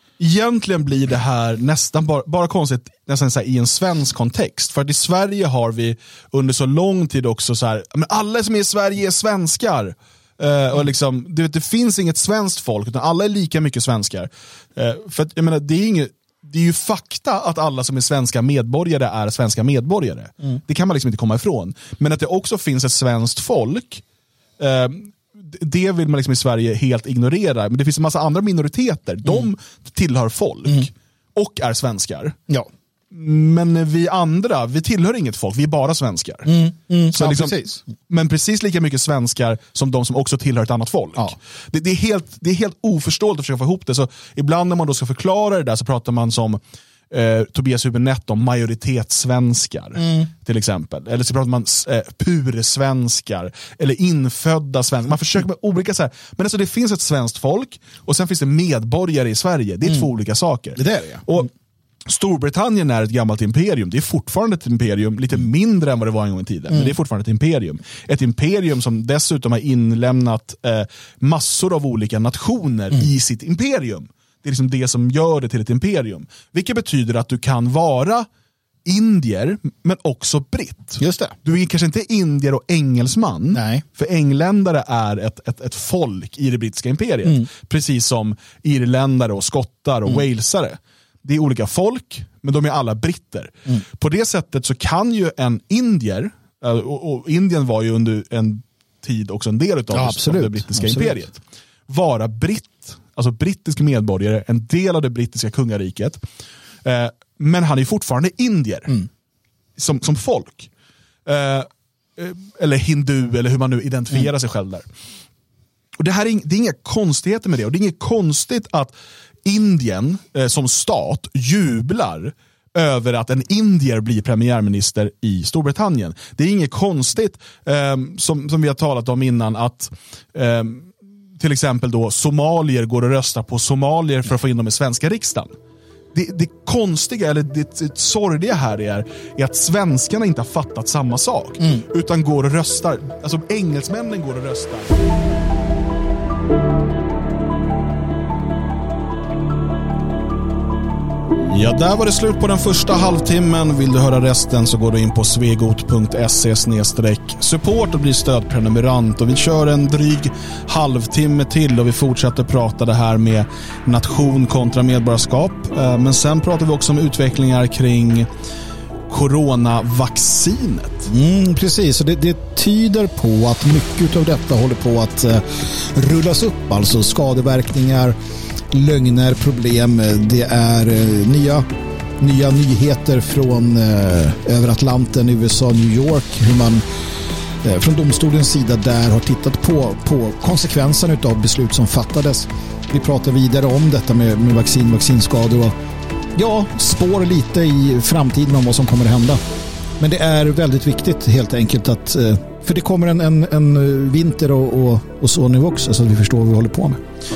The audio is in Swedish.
egentligen blir det här nästan bara, bara konstigt nästan så i en svensk kontext. För att i Sverige har vi under så lång tid också så här, men alla som är i Sverige är svenskar. Eh, och liksom, du vet, det finns inget svenskt folk, utan alla är lika mycket svenskar. Eh, för att, jag menar, det är inget det är ju fakta att alla som är svenska medborgare är svenska medborgare. Det kan man liksom inte komma ifrån. Men att det också finns ett svenskt folk, eh, det vill man liksom i Sverige helt ignorera. Men det finns en massa andra minoriteter. De tillhör folk och är svenskar. ja. Men vi andra, vi tillhör inget folk, vi är bara svenskar. Så ja, liksom, precis. Men precis lika mycket svenskar som de som också tillhör ett annat folk. Ja. Det, det, är helt, det är helt oförståeligt att försöka få ihop det. Så ibland när man då ska förklara det där så pratar man som eh, Tobias Hübinette om majoritetssvenskar. Till exempel. Eller så pratar man eh, pursvenskar. Eller infödda svenskar. Man försöker med olika så här. Men alltså det finns ett svenskt folk och sen finns det medborgare i Sverige. Det är två olika saker. Det är det. Och Storbritannien är ett gammalt imperium. Det är fortfarande ett imperium, lite mindre än vad det var en gång i tiden. Men det är fortfarande ett imperium. Ett imperium som dessutom har inlämnat eh, massor av olika nationer i sitt imperium. Det är liksom det som gör det till ett imperium. Vilket betyder att du kan vara indier, men också britt. Just det. Du är kanske inte indier och engelsman. Nej. För engländare är ett, ett, ett folk i det brittiska imperiet. Precis som irländare, och skottar och walesare. Det är olika folk, men de är alla britter. På det sättet så kan ju en indier, eh, och, och Indien var ju under en tid också en del utav Ja, absolut. av det brittiska Absolut. imperiet. Vara britt, alltså brittisk medborgare, en del av det brittiska kungariket. Eh, men han är fortfarande indier som, som folk. Eh, eh, eller hindu eller hur man nu identifierar mm. sig själv där. Och det här är, det är inga konstigheter med det och det är inget konstigt att Indien eh, som stat jublar över att en indier blir premiärminister i Storbritannien. Det är inget konstigt, eh, som, som vi har talat om innan, att eh, till exempel då somalier går och röstar på somalier för att få in dem i svenska riksdagen. Det, det konstiga, eller det, det sorgliga här är, är att svenskarna inte har fattat samma sak. Mm. Utan går och röstar. Alltså engelsmännen går och röstar. Ja, där var det slut på den första halvtimmen. Vill du höra resten så går du in på svegot.se support och blir stödprenumerant. Och vi kör en dryg halvtimme till och vi fortsätter prata det här med nation kontra medborgarskap. Eh, men sen pratar vi också om utvecklingar kring coronavaccinet. Mm, precis, och det, det, tyder på att mycket av detta håller på att eh, rullas upp. Alltså skadeverkningar, lögner, problem. Det är eh, nya, nya nyheter från eh, över Atlanten, USA, New York. Hur man eh, från domstolens sida där har tittat på, på konsekvenserna av beslut som fattades. Vi pratar vidare om detta med, med vaccin, vaccinskador och ja, spår lite i framtiden om vad som kommer att hända. Men det är väldigt viktigt helt enkelt att för det kommer en, en, en vinter och, och, och, så nu också så att vi förstår vad vi håller på med.